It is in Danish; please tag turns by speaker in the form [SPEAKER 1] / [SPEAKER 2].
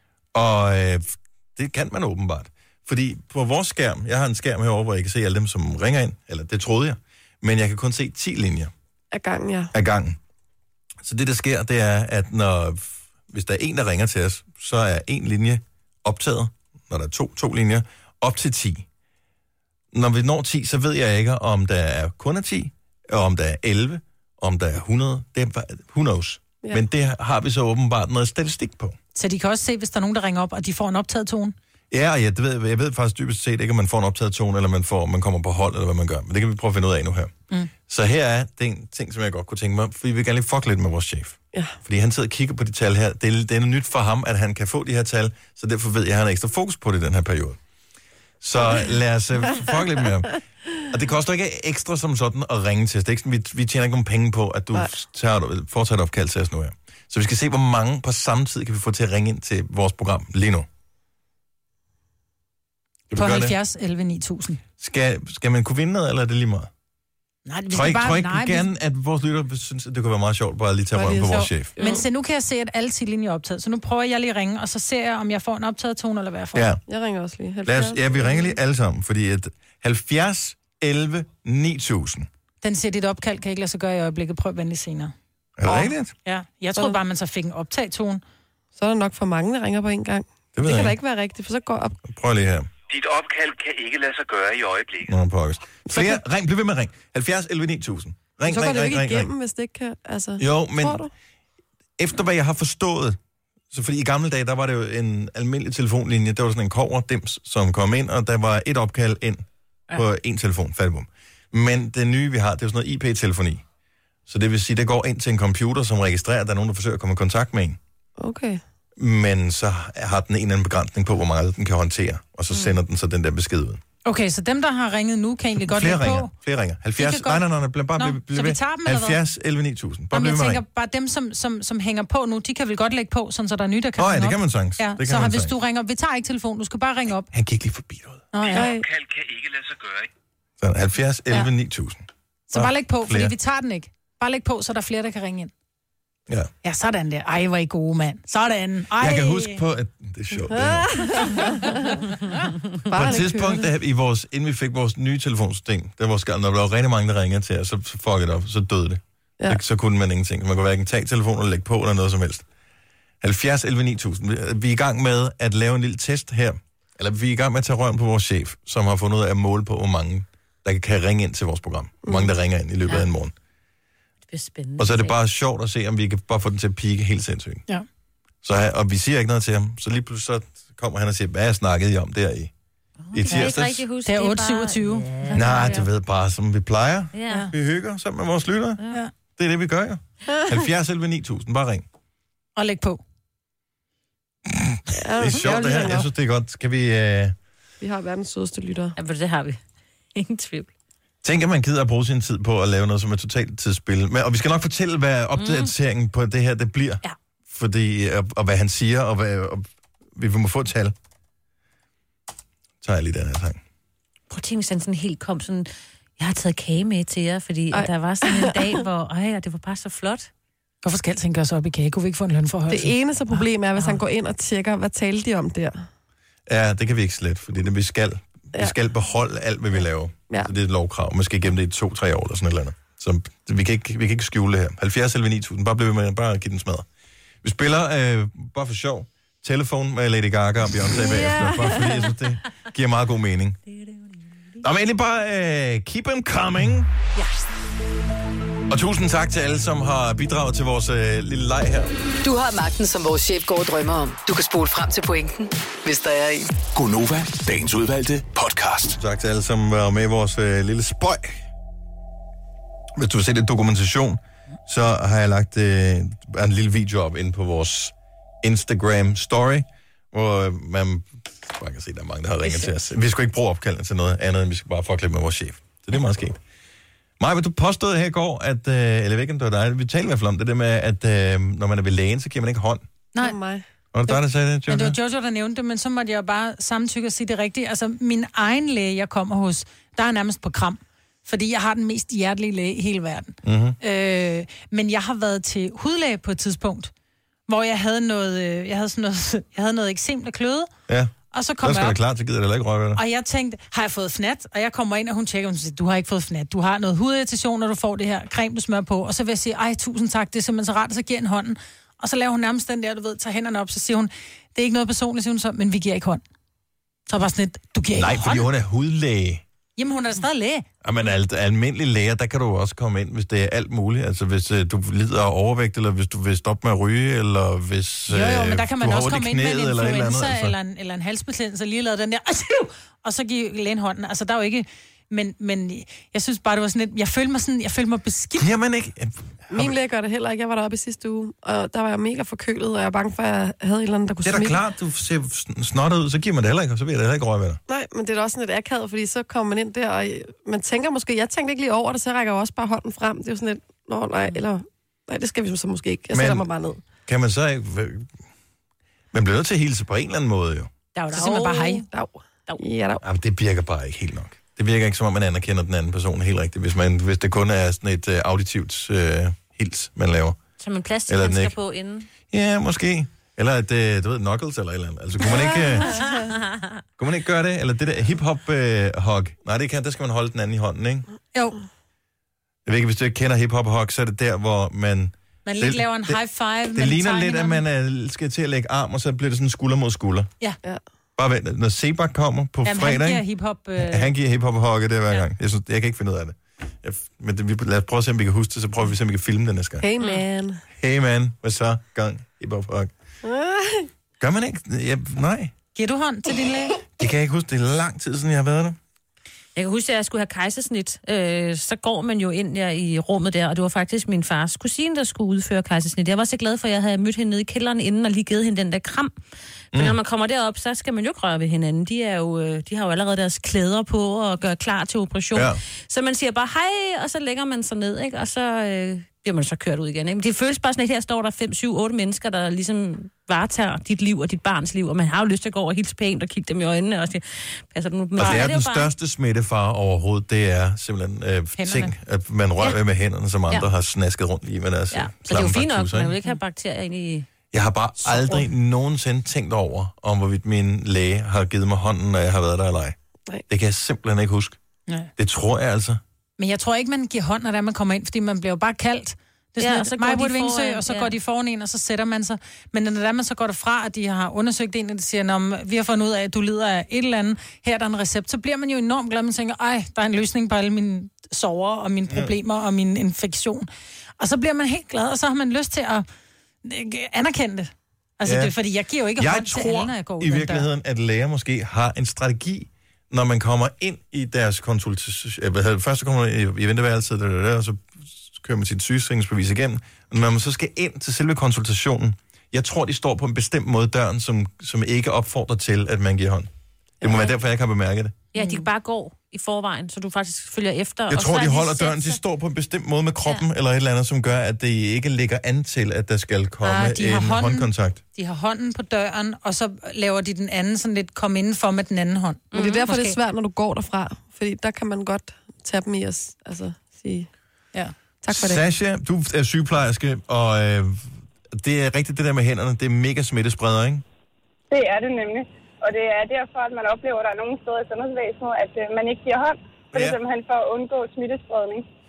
[SPEAKER 1] Og øh, det kan man åbenbart. Fordi på vores skærm, jeg har en skærm herovre, hvor jeg kan se alle dem, som ringer ind, eller det troede jeg, men jeg kan kun se 10 linjer
[SPEAKER 2] Af gangen, ja.
[SPEAKER 1] af gangen. Så det, der sker, det er, at når, hvis der er en, der ringer til os, så er en linje optaget, når der er to, to linjer, op til 10. Når vi når 10, så ved jeg ikke, om der er kun er 10, og om der er 11, om der er 100. Det er, bare- who knows? Ja.
[SPEAKER 2] Ja.
[SPEAKER 1] Men det har vi så åbenbart noget statistik på.
[SPEAKER 3] Så de kan også se, hvis der er nogen, der ringer op, og de får en optaget tone.
[SPEAKER 1] Ja, og ja, det ved, jeg- jeg ved faktisk dybest set ikke, om man får en optaget tone, eller man, får, man kommer på hold, eller hvad man gør. Men det kan vi prøve at finde ud af nu her. Mm. Så her er den ting, som jeg godt kunne tænke mig, fordi vi vil gerne lige fuck lidt med vores chef.
[SPEAKER 2] Ja.
[SPEAKER 1] Fordi han sidder og kigger på de tal her. Det er, det er nyt for ham, at han kan få de her tal, så derfor ved jeg, at han har ekstra fokus på det i den her periode. Så lad os øh, fuck lidt med ham. Og det koster ikke ekstra som sådan at ringe til os. Det er ikke sådan, vi, vi tjener ikke nogen penge på, at du tager, foretager et opkald til os nu her. Så vi skal se, hvor mange på samme tid kan vi få til at ringe ind til vores program lige nu. Kan
[SPEAKER 3] På
[SPEAKER 1] vi gøre
[SPEAKER 3] 70 11 9000.
[SPEAKER 1] det? Skal, skal man kunne vinde noget, eller er det lige meget?
[SPEAKER 3] Nej, vi
[SPEAKER 1] Tror
[SPEAKER 3] skal
[SPEAKER 1] ikke, tror
[SPEAKER 3] bare...
[SPEAKER 1] ikke
[SPEAKER 3] Nej, vi-
[SPEAKER 1] gerne, at vores lytter synes, at det kunne være meget sjovt bare at lige tage
[SPEAKER 2] Bare lige
[SPEAKER 1] røven på
[SPEAKER 2] at
[SPEAKER 1] vores
[SPEAKER 2] tage-
[SPEAKER 1] chef.
[SPEAKER 3] Men se, nu kan jeg se, at alle titlinjer er optaget. Så nu prøver jeg lige at ringe, og så ser jeg, om jeg får en optaget tone, eller hvad jeg får.
[SPEAKER 1] Ja.
[SPEAKER 2] Jeg ringer også lige.
[SPEAKER 1] Lad os, ja, vi ringer lige alle sammen, fordi at 70 11 9000.
[SPEAKER 3] Den siger, dit opkald kan ikke lade sig gøre i øjeblikket. Prøv venlig senere.
[SPEAKER 1] Er det
[SPEAKER 2] Åh.
[SPEAKER 1] rigtigt?
[SPEAKER 3] Ja, jeg troede bare, man så fik en optagetone.
[SPEAKER 2] Så er der nok for mange, der ringer på en gang.
[SPEAKER 1] Det ved
[SPEAKER 2] Det kan
[SPEAKER 1] jeg
[SPEAKER 2] da
[SPEAKER 1] ikke.
[SPEAKER 2] ikke være rigtigt, for så går op.
[SPEAKER 1] Prøv lige her.
[SPEAKER 4] Dit opkald kan ikke lade sig gøre i øjeblikket.
[SPEAKER 1] Nå, pokkes. Flere, ring, bliv ved med at ring. 70 11 9000. Ring,
[SPEAKER 2] Så går
[SPEAKER 1] ring,
[SPEAKER 2] det jo
[SPEAKER 1] ring,
[SPEAKER 2] ikke
[SPEAKER 1] ring, ring.
[SPEAKER 2] igennem, hvis det ikke kan. Altså,
[SPEAKER 1] Jo, men
[SPEAKER 2] tror du?
[SPEAKER 1] efter hvad jeg har forstået, så fordi i gamle dage, der var det jo en almindelig telefonlinje, der var sådan en koverdims, som kom ind, og der var et opkald ind på en telefon, fattigbom. Men det nye, vi har, det er jo sådan noget IP-telefoni. Så det vil sige, det går ind til en computer, som registrerer, at der er nogen, der forsøger at komme i kontakt med en.
[SPEAKER 2] Okay.
[SPEAKER 1] men så har den en eller anden begrænsning på, hvor meget den kan håndtere, og
[SPEAKER 3] Mm.
[SPEAKER 1] så sender den så den der besked ud.
[SPEAKER 3] Okay, så dem, der har ringet nu, kan egentlig godt
[SPEAKER 1] flere
[SPEAKER 3] lægge
[SPEAKER 1] ringer,
[SPEAKER 3] på.
[SPEAKER 1] flere ringer. 70,
[SPEAKER 3] kan
[SPEAKER 1] nej,
[SPEAKER 3] godt-
[SPEAKER 1] nej, nej, nej, bare
[SPEAKER 3] Nå,
[SPEAKER 1] bliv, bliv
[SPEAKER 3] så vi
[SPEAKER 1] ved.
[SPEAKER 3] tager dem, eller hvad?
[SPEAKER 1] 70, 11, 9000. Bare
[SPEAKER 3] Jamen,
[SPEAKER 1] bliv
[SPEAKER 3] jeg
[SPEAKER 1] ved med at
[SPEAKER 3] tænker
[SPEAKER 1] ringe.
[SPEAKER 3] bare dem, som, som, som hænger på nu, de kan vel godt lægge på, sådan, så der er nye, der kan
[SPEAKER 1] Nå, ja,
[SPEAKER 3] ringe
[SPEAKER 1] det
[SPEAKER 3] op.
[SPEAKER 1] kan man sagtens.
[SPEAKER 3] Ja,
[SPEAKER 1] Det kan
[SPEAKER 3] så
[SPEAKER 1] man
[SPEAKER 3] hvis
[SPEAKER 1] sagtens.
[SPEAKER 3] du ringer, vi tager ikke telefonen, du skal bare ringe op.
[SPEAKER 1] Han gik lige forbi noget.
[SPEAKER 3] Nå, ja.
[SPEAKER 4] Kald kan ikke lade sig gøre, ikke?
[SPEAKER 1] Så 70, 11,
[SPEAKER 3] Ja.
[SPEAKER 1] 9000.
[SPEAKER 3] Så bare læg på,
[SPEAKER 1] Flere.
[SPEAKER 3] fordi vi tager den ikke. Bare læg på, så der er flere, der kan ringe ind.
[SPEAKER 1] Ja.
[SPEAKER 3] Ja, sådan der. Ej, hvor I gode, mand. Sådan. Ej. Ah,
[SPEAKER 1] Jeg kan huske på, at det er sjovt. Det her.
[SPEAKER 2] Bare
[SPEAKER 1] på et
[SPEAKER 2] lidt
[SPEAKER 1] tidspunkt, da i vores, inden vi fik vores nye telefonsystem, der var skald, når der var rigtig mange, der ringede til os, så så fuck it op, så døde det. Ja.
[SPEAKER 2] Ja.
[SPEAKER 1] Så, så, kunne man ingenting. Man kunne hverken tage telefonen eller lægge på eller noget som helst. 70 11 9000. Vi- Vi er i gang med at lave en lille test her. Eller vi er i gang med at tage røven på vores chef, som har fundet ud af at måle på, hvor mange der kan ringe ind til vores program. Hvor mange der ringer ind i løbet af en morgen.
[SPEAKER 5] Det er spændende.
[SPEAKER 1] Og så er det bare sjovt at se, om vi kan bare få den til at pike helt sindssygt.
[SPEAKER 3] Ja.
[SPEAKER 1] Så, han- og vi siger ikke noget til ham. Så lige pludselig så kommer han og siger, hvad snakkede I om der i, i
[SPEAKER 5] Jeg kan ikke
[SPEAKER 1] tirsdags?
[SPEAKER 5] rigtig huske.
[SPEAKER 3] Det er
[SPEAKER 5] bare-
[SPEAKER 3] 827.
[SPEAKER 1] Nej, du ved bare, som vi plejer.
[SPEAKER 5] Ja.
[SPEAKER 1] Vi hygger sammen med vores lyttere.
[SPEAKER 3] Ja.
[SPEAKER 1] Det er det, vi gør jo. 70 11 9000, bare ring.
[SPEAKER 3] Og læg på.
[SPEAKER 2] Ja,
[SPEAKER 1] Det er sjovt det her. Jeg synes, det er godt. Kan vi øh,
[SPEAKER 2] Vi har verdens sødeste lyttere.
[SPEAKER 5] Ja, men det har vi. Ingen tvivl.
[SPEAKER 1] tænke, at man gider at bruge sin tid på at lave noget, som er totalt tidsspil? Men, og vi skal nok fortælle, hvad opdateringen mm. på det her det bliver.
[SPEAKER 5] Ja.
[SPEAKER 1] Fordi, øh, og, og hvad han siger, og, hvad, og vi må få et tal. Så tager jeg lige den her sang.
[SPEAKER 5] Prøv at tænke, hvis han sådan helt kom sådan... Jeg har taget kage med til jer, fordi ej. der var sådan en dag, hvor... Ej, og det var bare så flot.
[SPEAKER 3] Hvorfor skal alting gøres op i kage? Kunne vi ikke få en lønforhøjelse?
[SPEAKER 2] Det eneste problem er, hvis han går ind og tjekker, hvad talte de om der?
[SPEAKER 1] Ja, det kan vi ikke slet, fordi det, vi skal. Vi
[SPEAKER 2] Ja.
[SPEAKER 1] skal beholde alt, hvad vi laver.
[SPEAKER 2] Ja.
[SPEAKER 1] Så det er et lovkrav. Man skal igennem det i to-tre år eller sådan et eller andet. Så vi kan ikke, vi kan ikke skjule det her. 70 eller 9000, bare bliv ved med, bare give den smadre. Vi spiller, øh, bare for sjov, telefon med Lady Gaga og Beyoncé yeah. bagefter, bare fordi jeg synes, det giver meget god mening. Nå, men endelig bare øh, keep them coming. Ja. Og tusind tak til alle, som har bidraget til vores øh, lille leg her.
[SPEAKER 6] Du har magten, som vores chef går og drømmer om. Du kan spole frem til pointen, hvis der er en.
[SPEAKER 7] Gonova, dagens udvalgte podcast.
[SPEAKER 1] Tak til alle, som var med i vores øh, lille spøj. Hvis du vil se lidt dokumentation, så har jeg lagt øh, en lille video op inde på vores Instagram story, hvor øh, man bare kan se, at der er mange, der har ringet til os. Vi skal ikke bruge opkaldene til noget andet, end vi skal bare fuck lidt med vores chef. Så det er meget skægt. Maja, vil du påstod her i går, at, øh, eller jeg ved ikke, om det var dig, vi talte i hvert fald om det der med, at øh, når man er ved lægen, så giver man ikke hånd.
[SPEAKER 3] Nej.
[SPEAKER 2] Det var mig.
[SPEAKER 1] Var det dig, der sagde det,
[SPEAKER 3] Men
[SPEAKER 1] Jojo?
[SPEAKER 3] det var Jojo, der nævnte det, men så måtte jeg jo bare samtykke og sige det rigtigt. Altså, min egen læge, jeg kommer hos, der er nærmest på kram. Fordi jeg har den mest hjertelige læge i hele verden.
[SPEAKER 1] Mhm.
[SPEAKER 3] Mm-hmm. Øh, men jeg har været til hudlæge på et tidspunkt, hvor jeg havde noget, øh, jeg havde sådan noget, jeg havde noget eksem, der kløede,
[SPEAKER 1] Ja,
[SPEAKER 3] og så
[SPEAKER 1] så
[SPEAKER 3] kom
[SPEAKER 1] skal
[SPEAKER 3] jeg
[SPEAKER 1] du
[SPEAKER 3] op,
[SPEAKER 1] klar, så gider det heller ikke røre ved dig.
[SPEAKER 3] og jeg tænkte, har jeg fået fnat? Og jeg kommer ind, og hun tjekker, og hun siger, du har ikke fået fnat. Du har noget hudirritation, når du får det her creme, du smører på. Og så vil jeg sige, ej, tusind tak, det er simpelthen så rart, og så giver en hånden. Og så laver hun nærmest den der, du ved, tager hænderne op, så siger hun, det er ikke noget personligt, siger hun så, men vi giver ikke hånd. Så er jeg bare sådan lidt, du giver
[SPEAKER 1] Nej,
[SPEAKER 3] ikke
[SPEAKER 1] fordi hun
[SPEAKER 3] hånd?
[SPEAKER 1] er hudlæge.
[SPEAKER 3] Jamen, hun er da stadig læge.
[SPEAKER 1] Jamen, al- almindelige læger, der kan du også komme ind, hvis det er alt muligt. Altså, hvis øh, du lider af overvægt, eller hvis du vil stoppe med at ryge, eller hvis
[SPEAKER 3] Jo, jo, men
[SPEAKER 1] øh,
[SPEAKER 3] der kan man
[SPEAKER 1] du har
[SPEAKER 3] også
[SPEAKER 1] ondt i
[SPEAKER 3] komme ind med en
[SPEAKER 1] knæet, eller et eller andet.
[SPEAKER 3] influenza
[SPEAKER 1] Altså.
[SPEAKER 3] eller, en, eller en halsbetændelse, lige lavet den der, "Asiu!" og så give lægen hånden. Altså, der er jo ikke... Men, men jeg synes bare, det var sådan lidt... Jeg følte mig sådan... Jeg følte mig beskidt.
[SPEAKER 1] Giver man ikke...
[SPEAKER 2] Min læge gør det heller ikke. Jeg var deroppe i sidste uge, og der var jeg mega forkølet, og jeg var bange for, at jeg havde en eller anden, der kunne
[SPEAKER 1] Det er da
[SPEAKER 2] smitte.
[SPEAKER 1] klart, du ser sn- snottet ud, så giver man det heller ikke, og så bliver det heller ikke røg ved dig.
[SPEAKER 2] Nej, men det er da også sådan lidt akavet, fordi så kommer man ind der, og man tænker måske, jeg tænkte ikke lige over det, så jeg rækker jo også bare hånden frem. Det er jo sådan lidt, nå nej, eller nej, det skal vi så måske ikke. Jeg sætter
[SPEAKER 1] Men-
[SPEAKER 2] mig bare ned.
[SPEAKER 1] Kan man så ikke... Man bliver nødt til at hilse på en eller anden måde, jo.
[SPEAKER 3] Der var så siger man bare hej.
[SPEAKER 2] Dag. Ja, dag.
[SPEAKER 1] Jamen, det virker bare ikke helt nok. Det virker ikke, som om man anerkender den anden person helt rigtigt, hvis, man, hvis det kun er sådan et øh, auditivt øh, hils, man laver.
[SPEAKER 5] Som en
[SPEAKER 1] Eller den
[SPEAKER 5] plastikhandsker
[SPEAKER 1] ikke.
[SPEAKER 5] på inden.
[SPEAKER 1] Ja, måske. Eller at, øh, du ved, knuckles eller et eller andet. Altså, kunne man ikke, øh, kunne man ikke gøre det? Eller det der hip-hop-hug. Øh, hug. Nej, det kan, der skal man holde den anden i hånden, ikke?
[SPEAKER 3] Jo,
[SPEAKER 1] Jeg ved ikke, hvis du ikke kender hip-hop-hug, så er det der, hvor man...
[SPEAKER 3] man lidt laver en
[SPEAKER 1] det-
[SPEAKER 3] high five.
[SPEAKER 1] Det ligner lidt, at man er, skal til at lægge arm, og så bliver det sådan skulder mod skulder.
[SPEAKER 3] Ja.
[SPEAKER 2] Ja.
[SPEAKER 1] Bare vent, når Sebak kommer på
[SPEAKER 3] Jamen,
[SPEAKER 1] fredag...
[SPEAKER 3] han giver
[SPEAKER 1] ikke?
[SPEAKER 3] hiphop... Øh,
[SPEAKER 1] Ja, han giver hiphop og hokke det hver gang. Jeg, synes, jeg kan ikke finde ud af det. Jeg, men det, vi, lad os prøve at se, om vi kan huske det, så prøver vi at se, om vi kan filme det næste gang.
[SPEAKER 2] Hey man.
[SPEAKER 1] Hey man, hvad så? Gang hiphop og hokke. Gør man ikke? Ja, nej.
[SPEAKER 3] Giver du hånd til din læge?
[SPEAKER 1] Det kan jeg ikke huske. Det er lang tid siden, jeg har været der.
[SPEAKER 5] Jeg kan huske, at jeg skulle have kejsersnit. Øh, så går man jo ind ja, i rummet der, og det var faktisk min fars kusine, der skulle udføre kejsersnit. Jeg var så glad for, at jeg havde mødt hende nede i kælderen inden og lige givet hende den der kram. For
[SPEAKER 8] Mm.
[SPEAKER 5] mm. når man kommer derop, så skal man jo ikke røre ved hinanden. De, er jo, øh, de har jo allerede deres klæder på og gør klar til operation.
[SPEAKER 8] Ja.
[SPEAKER 5] Ja. Så man siger bare hej, og så lægger man sig ned, ikke? og så øh, bliver man så kørt ud igen. Ikke? Men det føles bare sådan, at her står der 5, 7, 8 mennesker, der ligesom varetager dit liv og dit barns liv, og man har jo lyst til at gå over og hilse pænt og kigge dem i øjnene og sige, altså nu...
[SPEAKER 1] Og det
[SPEAKER 5] Ja,
[SPEAKER 1] er
[SPEAKER 5] jo
[SPEAKER 1] den
[SPEAKER 5] bare-
[SPEAKER 1] største smittefare overhovedet, det er simpelthen øh, ting, at man rører
[SPEAKER 5] Ja.
[SPEAKER 1] ved med hænderne, som andre
[SPEAKER 5] Ja.
[SPEAKER 1] har snasket rundt i altså, med deres
[SPEAKER 5] Ja,
[SPEAKER 1] ja.
[SPEAKER 5] så det er jo fint nok, man vil ikke have bakterier ind i...
[SPEAKER 1] Jeg har bare aldrig nogensinde tænkt over, om hvorvidt min læge har givet mig hånden, når jeg har været der eller ej.
[SPEAKER 2] Nej.
[SPEAKER 1] Det kan jeg simpelthen ikke huske.
[SPEAKER 3] Nej.
[SPEAKER 1] Det tror jeg altså.
[SPEAKER 3] Men jeg tror ikke, man giver hånd, når det er, man kommer ind, fordi man bliver jo bare kaldt. Det
[SPEAKER 5] Ja,
[SPEAKER 3] er sådan, ja,
[SPEAKER 5] og så
[SPEAKER 3] så
[SPEAKER 5] går
[SPEAKER 3] mig
[SPEAKER 5] de
[SPEAKER 3] burde
[SPEAKER 5] foran,
[SPEAKER 3] Vingsø, og så
[SPEAKER 5] ja.
[SPEAKER 3] går de foran en, og så sætter man sig. Men når det er, man så går derfra, og de har undersøgt en, og de siger, om vi har fundet ud af, at du lider af et eller andet, her er der en recept, så bliver man jo enormt glad. Man tænker, ej, der er en løsning på alle mine sover og mine
[SPEAKER 8] Ja.
[SPEAKER 3] problemer og min infektion. Og så bliver man helt glad, og så har man lyst til at øh, anerkende det. Altså,
[SPEAKER 1] Ja.
[SPEAKER 3] ja. det er, fordi jeg giver jo ikke
[SPEAKER 1] jeg
[SPEAKER 3] hånd
[SPEAKER 1] tror
[SPEAKER 3] til alle, når jeg går ud
[SPEAKER 1] i
[SPEAKER 3] den dør.
[SPEAKER 1] virkeligheden, at læger måske har en strategi, når man kommer ind i deres øh, konsultation. Først så kommer man i, i venteværelset, da, da, da, og så kører man sit sygesikringsbevis igen. Men når man så skal ind til selve konsultationen, jeg tror, de står på en bestemt måde i døren, som, som ikke opfordrer til, at man giver hånd. Det må være derfor, jeg ikke har bemærket det.
[SPEAKER 5] Ja, de bare går i forvejen, så du faktisk følger efter.
[SPEAKER 1] Jeg
[SPEAKER 5] og så
[SPEAKER 1] tror,
[SPEAKER 5] er
[SPEAKER 1] de holder
[SPEAKER 5] sat
[SPEAKER 1] døren, de
[SPEAKER 5] sig-
[SPEAKER 1] står på en bestemt måde med kroppen, eller et eller andet, som gør, at det ikke ligger an til, at der skal komme
[SPEAKER 3] Ah, de har
[SPEAKER 1] en
[SPEAKER 3] hånden.
[SPEAKER 1] håndkontakt.
[SPEAKER 3] De har hånden på døren, og så laver de den anden sådan lidt kom indenfor med den anden hånd.
[SPEAKER 2] Men
[SPEAKER 5] Mm-hmm.
[SPEAKER 2] det er derfor, Måske. det er
[SPEAKER 3] Måske.
[SPEAKER 2] svært, når du går derfra. Fordi der kan man godt tage dem i og s- altså, sige...
[SPEAKER 3] Ja.
[SPEAKER 2] Tak for det.
[SPEAKER 1] Sasha, du er sygeplejerske, og øh, det er rigtigt det der med hænderne. Det er mega smittespreder, ikke?
[SPEAKER 9] Det er det nemlig. Og det er derfor, at man oplever, at der er nogle steder i sundhedsvæsenet, at øh, man ikke giver hånd. For det
[SPEAKER 1] Ja.
[SPEAKER 9] er simpelthen for at undgå smittespredning.